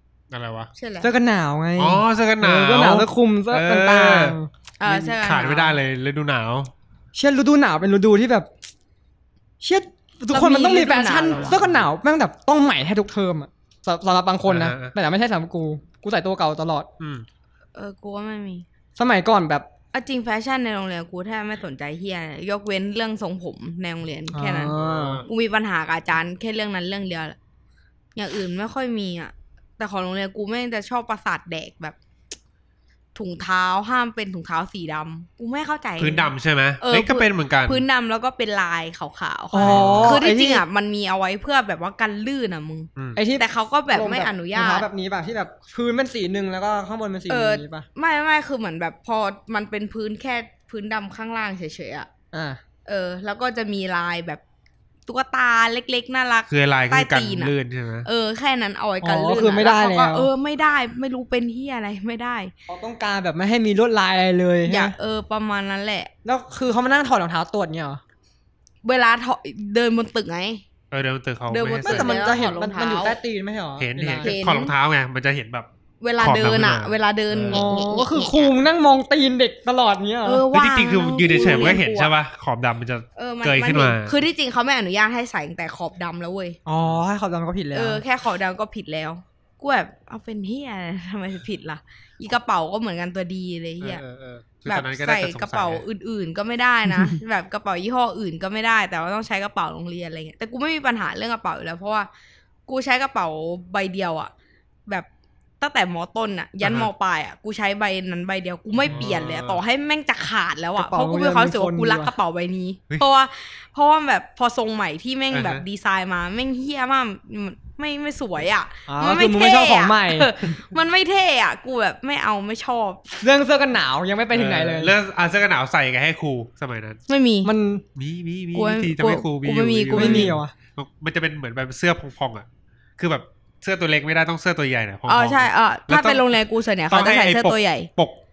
อะไรวะ ใช่แหละ เสื้อกันหนาวไง อ๋อเสื้อกันหนาว เออเสื้อกันหนาวเสื้อคลุมเสื้อต่าง เออ ๆ เออใช่ ขาดไม่ได้เลยฤดูหนาว เช่นฤดูหนาวเป็นฤดูที่แบบ เช่นทุกคนมันต้องมีแฟชั่นเสื้อกันหนาวแม่งแบบต้องใหม่ให้ทุกเทอมอะสำสำหรับบางคนนะ อ่าฮะ แต่ไม่ใช่สำหรับกู กูใส่ตัวเก่าตลอด อืม เออกูว่าไม่มี สมัยก่อนแบบ เอาจริงแฟชั่นในโรงเรียนกูแทบไม่สนใจเฮียเลยยกเว้นเรื่องทรงผมในโรงเรียนแค่นั้น อ่า กูมีปัญหากับอาจารย์แค่เรื่องนั้นเรื่องเดียวแหละอย่างอื่นไม่ค่อยมีอ่ะ แต่ของโรงเรียนกูแม่งจะชอบประสาทแดกแบบ ถุงเท้าห้ามเป็นถุงเท้าสีดำกูไม่เข้าใจ พื้นดำใช่ไหม เออ เฮ้ยก็เป็นเหมือนกัน พื้นดำแล้วก็เป็นลายขาวๆ อ๋อ ค่ะคือที่จริง ไ อ่ะมันมีเอาไว้เพื่อแบบว่ากันลื่นอ่ะมึง ไอ้ที่ แต่เขาก็แบบไม่อนุญา รงเท้ ต แบบนี้ป่ะที่แบบพื้นเป็นสีหนึ่งแล้วก็ข้างบนเป็นสีหนึ่ง เออ นี้ป่ะ ไม่ไม่คือเหมือนแบบพอมันเป็นพื้นแค่พื้นดำข้างล่างเฉยๆอ่ะ อ่า เออ แล้วก็จะมีลายแบบตุ๊กตาเล็กๆน่ารัก คือลายคือกัน ใต้ตีนอะ ลื่นใช่ไหม เออแค่นั้นเอาไว้ อ๋ กัน อ ลื่น คือไม่ได้ อะ แล้ เขาก็ ว เออไม่ได้ไม่รู้เป็นที่อะไรไม่ได้ เขาต้องการแบบไม่ให้มีลวดลายอะไรเลย อ ใช่ ยา ไหม เออประมาณนั้นแหละ แล้วคือเขามานั่งถอดรองเท้าตรวจเนี่ยเหรอ เวลาถอยเดินบนตึกไง เออเดินบนตึกเขา เดินบไม่นไม่ ให้ แต่ ใส่ มันจะเห็นมัน ถอดรองเท้ามั มันอยู่ใต้ตีนไม่ใช่เหรอ เห็น ว เห็ ลาน เห็น ขอดรองเท้าไงมันจะเห็นแบบ เวลาเดินอ่ะ ขอบน้ำขึ้นมา เวลาเดิน เออ อ๋อ แงะ ก็คือครูนั่งมองตีนเด็กตลอดเนี่ยเหรอ เออ คือ ว่า จริงๆคือยืนเฉยๆมันก็เห็นใช่ ปะ ป่ะขอบดำมันจะ เออมัน เกยขึ้นมา คือที่จริงเขาไม่อนุญาตให้ใส่แต่ขอบดำแล้วเว้ย อ๋อให้เขาจำก็ผิดแล้ว เออแค่ขอบดำก็ผิดแล้ว กูแบบเอาเป็นเฮียอะไรทำไมจะผิดล่ะ อีกระเป๋าก็เหมือนกันตัวดีเลยเฮีย เออเออเออคือ แบ ต บ อนนั้นก็ได้ ใส่ แต่สง กระเป๋า สัย อื่น ๆ ก็ไม่ได้นะ แบบกระเป๋ายี่ห้ออื่นก็ไม่ได้ แต่ว่าต้องใช้กระเป๋าโรงเรียนอะไรเงี้ยแต่กูไม่มีปัญหาเรื่องกระเป๋าอยู่แล้วเพราะว่ากูใช้กระเป๋าใบเดียวอะแบบตั้งแต่มอต้นอะยันมอปลายอะกูใช้ใบนั้นใบเดียวกูไม่เปลี่ยนเลยอะต่อให้แม่งจะขาดแล้วอะเพกระเป๋า ราะกูมีความรู้สึกว่ากูรัก เงินคน กระเป๋าใบนี้ เฮ้ย เพราะว่า เพราะว่าแบบพอทรงใหม่ที่แม่ง อ่าฮะ แบบดีไซน์มาแม่งเฮี้ยมากมันไม่ไม่สวยอ่ะ อ๋อคือมึงไม่ชอบของใหม่ เออมันไม่เท่อ่ะ กูแบบไม่เอาไม่ชอบ เรื่องเสื้อกันหนาวยังไม่ไปถึงไหนเลย ออเรื่องอาเสื้อกันหนาวใส่กันให้ครูสมัยนั้น ไม่มี มัน มีมีมี กลัว วิธีทำให้ครู กลัวไม่มี อยู่ กลัว ไม่มี อยู่ เหรอวะ มันจะเป็นเหมือนแบบเสื้อพองๆอ่ะ คือแบบเสื้อตัวเล็กไม่ได้ต้องเสื้อตัวใหญ่หน่อยพองๆ อ๋อใช่เออ แล้ว ถ้า ต้อง เป็นโรงแรมกูส่วนใหญ่เขาจะใส่เสื้อตัวใหญ่ ปก